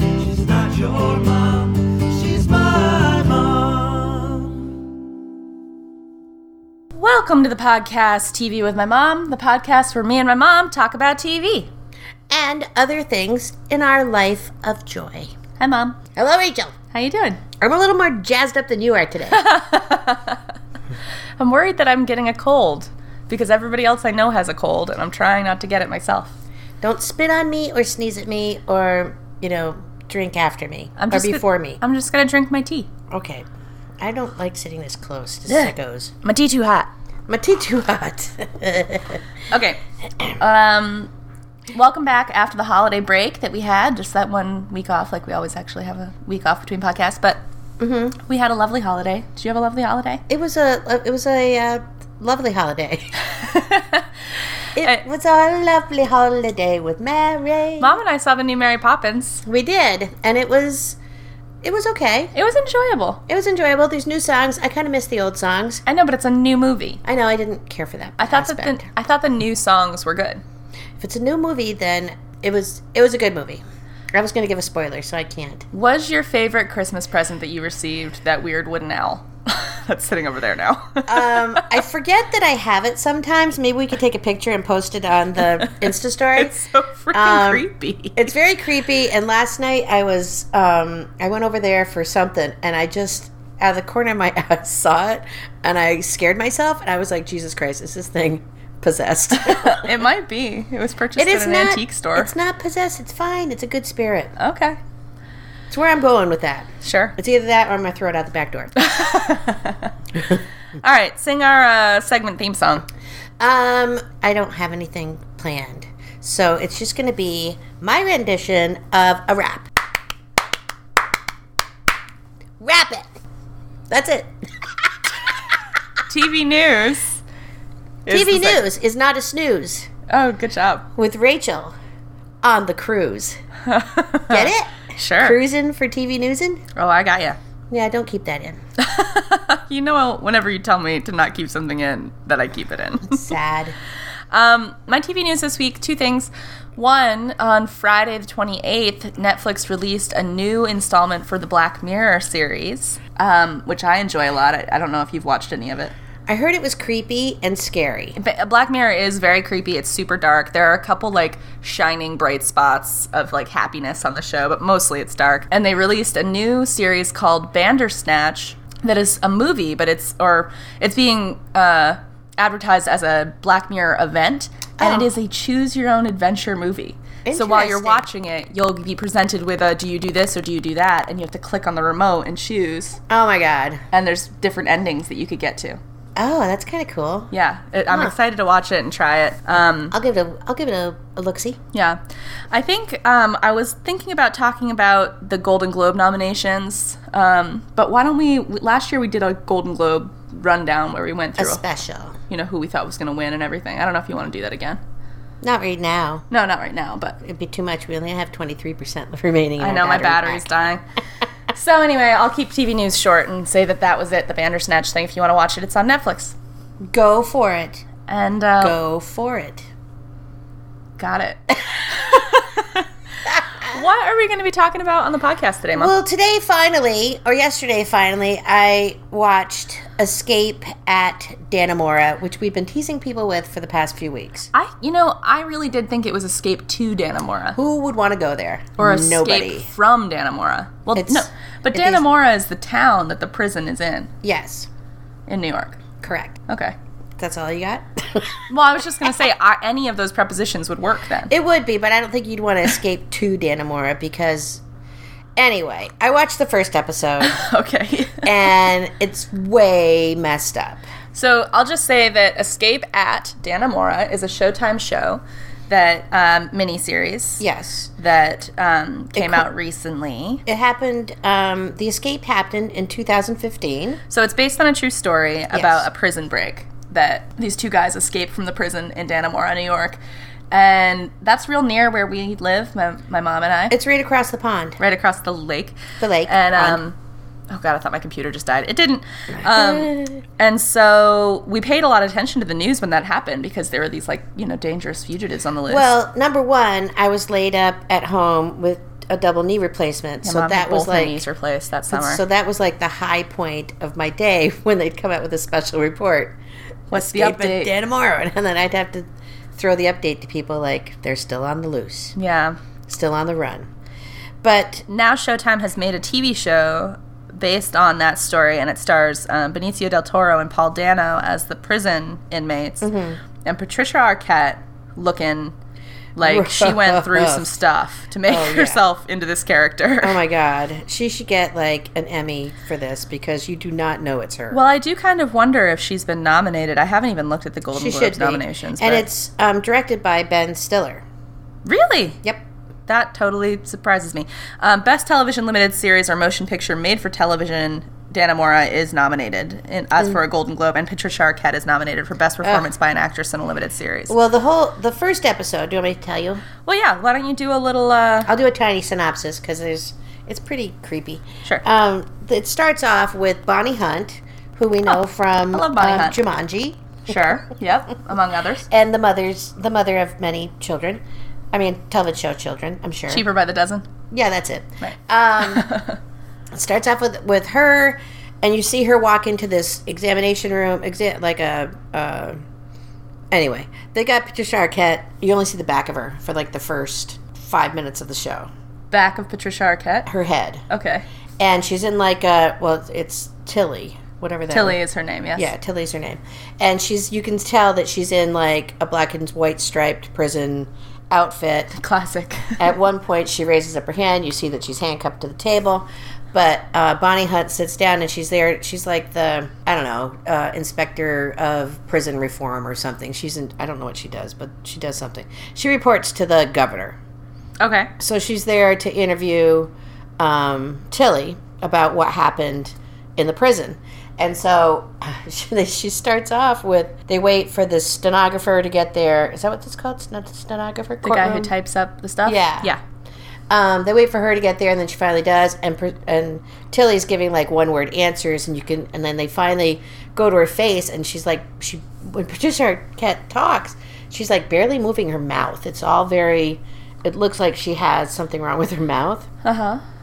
Welcome to the podcast TV with my mom, the podcast where me and my mom talk about TV. and other things in our life of joy. Hi mom. Hello, Rachel. How you doing? I'm a little more jazzed up than you are today. I'm worried that I'm getting a cold because everybody else I know has a cold and I'm trying not to get it myself. Don't spit on me or sneeze at me or, you know, drink after me I'm or gonna- before me. I'm just going to drink my tea. Okay. I don't like sitting this close to Yeah. sickos. My tea too hot. My tea too hot. Okay. Um welcome back after the holiday break that we had, just that one week off like we always actually have a week off between podcasts, but we had a lovely holiday. Did you have a lovely holiday? it was a it was a uh, lovely holiday. It I- was a lovely holiday with Mary. Mom and I saw the new Mary Poppins. We did, and it was it was okay. It was enjoyable. It was enjoyable. There's new songs. I kind of miss the old songs. I know, but it's a new movie. I know I didn't care for that. I thought aspect. that the, I thought the new songs were good. if it's a new movie, then it was it was a good movie. I was going to give a spoiler, so I can't. Was your favorite Christmas present that you received that weird wooden owl that's sitting over there now? Um, I forget that I have it sometimes. Maybe we could take a picture and post it on the Insta story. it's so freaking Um, creepy. It's very creepy. And last night I was, um, I went over there for something, and I just out of the corner of my eye saw it, and I scared myself, and I was like, Jesus Christ, is this thing possessed? it might be. It was purchased It at is an not. antique store. It's not possessed. It's fine. It's a good spirit. okay, It's where I'm going with that. sure. It's either that or I'm gonna throw it out the back door. All right, sing our uh, segment theme song. Um, I don't have anything planned. So it's just going to be my rendition of a rap. Rap it. That's it. TV news. is TV the seg- news is not a snooze oh, good job. with Rachel on the cruise. Get it? Sure. Cruising for TV newsin? Oh, I got you. Yeah, don't keep that in. You know, whenever you tell me to not keep something in, that I keep it in. Sad. Um, my TV news this week, two things. One, on Friday the 28th, Netflix released a new installment for the Black Mirror series, um, which I enjoy a lot. I, I don't know if you've watched any of it. I heard it was creepy and scary. But uh, Black Mirror is very creepy. It's super dark. There are a couple, like, shining bright spots of, like, happiness on the show, but mostly it's dark. And they released a new series called Bandersnatch that is a movie, but it's, or it's being, uh, advertised as a Black Mirror event. And it Oh. is a choose your own adventure movie. So while you're Interesting. watching it, you'll be presented with a do you do this or do you do that? And you have to click on the remote and choose. Oh my god. And there's different endings that you could get to. Oh, that's kind of cool. Yeah, it, I'm Huh. excited to watch it and try it. Um, I'll give it a I'll give it a, a look see. yeah, I think um, I was thinking about talking about the Golden Globe nominations, um, but why don't we? Last year we did a Golden Globe rundown where we went A through, special. you know, who we thought was going to win and everything. I don't know if you want to do that again. Not right now. No, not right now, but It'd be too much. We only have 23% remaining. in I our know my battery battery's pack. dying. so anyway, I'll keep TV news short and say that that was it. The Bandersnatch thing. If you want to watch it, it's on Netflix. Go for it. And uh, Go for it. got it. what are we going to be talking about on the podcast today, Mom? Well, today finally, or yesterday finally, I watched Escape at Danamora, which we've been teasing people with for the past few weeks. I, you know, I really did think it was Escape to Danamora Who would want to go there? or Escape Nobody. from Danamora. Well, It's- no, but it is- Danamora is the town that the prison is in Yes, in New York. correct. Okay. That's all you got? Well, I was just gonna say I, any of those prepositions would work then. it would be, but I don't think you'd want to escape to Danamora because. Anyway, I watched the first episode okay. and it's way messed up. So I'll just say that Escape at Danamora is a Showtime show that um, miniseries Yes. that um, came co- out recently. It happened. Um, the escape happened in 2015. So it's based on a true story about a prison break that these two guys escape from the prison in Dannemora, New York. And that's real near where we live, my, my mom and I, It's right across the pond. right across the lake. The lake. And, pond. um, oh God, I thought my computer just died. It didn't. Um, and so we paid a lot of attention to the news when that happened because there were these, like, you know, dangerous fugitives on the list. well, number one, I was laid up at home with a double knee replacement, so Mom had that was both her like. knees replaced that summer. So that was like the high point of my day when they'd come out with a special report What's the escape update? it day tomorrow, and then I'd have to throw the update to people like they're still on the loose, Yeah. still on the run. But Now Showtime has made a TV show based on that story, and it stars um, Benicio del Toro and Paul Dano as the prison inmates, Mm-hmm. and Patricia Arquette looking like she went through some stuff to make Oh, yeah. herself into this character. oh my god, she should get like an Emmy for this because you do not know it's her. Well, I do kind of wonder if she's been nominated. I haven't even looked at the Golden she should Globes be. nominations. and but- it's um, directed by Ben Stiller. really Yep. that totally surprises me. Um, Best Television Limited Series or Motion Picture Made for Television. Dana Mora is nominated in, Mm. as for a Golden Globe, and Patricia Arquette is nominated for Best Performance by an Actress in a Limited Series. Well, Uh. Well, the whole the first episode. Do you want me to tell you? yeah. Why don't you do a little? Uh, I'll do a tiny synopsis because there's it's pretty creepy. Sure. Um, it starts off with Bonnie Hunt, who we know from Oh, I love Bonnie um, Hunt. Jumanji, sure. Yep. Among others, and the mother's the mother of many children. I mean, television show children. I'm sure. cheaper by the dozen. Yeah, that's it. Right. Um, it starts off with with her, and you see her walk into this examination room, exa- like a. Uh, anyway, they got Patricia Arquette. You only see the back of her for like the first five minutes of the show. Back of Patricia Arquette. Her head, Okay. and she's in like a well, it's Tilly, whatever that Tilly is her name. Yes. Yeah, Tilly's her name, and she's you can tell that she's in like a black and white striped prison outfit. Classic. At one point, she raises up her hand. You see that she's handcuffed to the table, but uh, Bonnie Hunt sits down and she's there. She's like the I don't know uh, inspector of prison reform or something. She's in, I don't know what she does, but she does something. She reports to the governor, okay. so she's there to interview um, Tilly about what happened in the prison. And so she, she starts off with they wait for the stenographer to get there. Is that what this called? Sten- Stenographer? The guy who types up the stuff. Yeah. Yeah. Um, they wait for her to get there, and then she finally does. And pr- and Tilly's giving like one word answers, and you can. And then they finally go to her face, and she's like, she when Patricia Arquette talks, she's like barely moving her mouth. It's all very. It looks like she has something wrong with her mouth. Uh huh.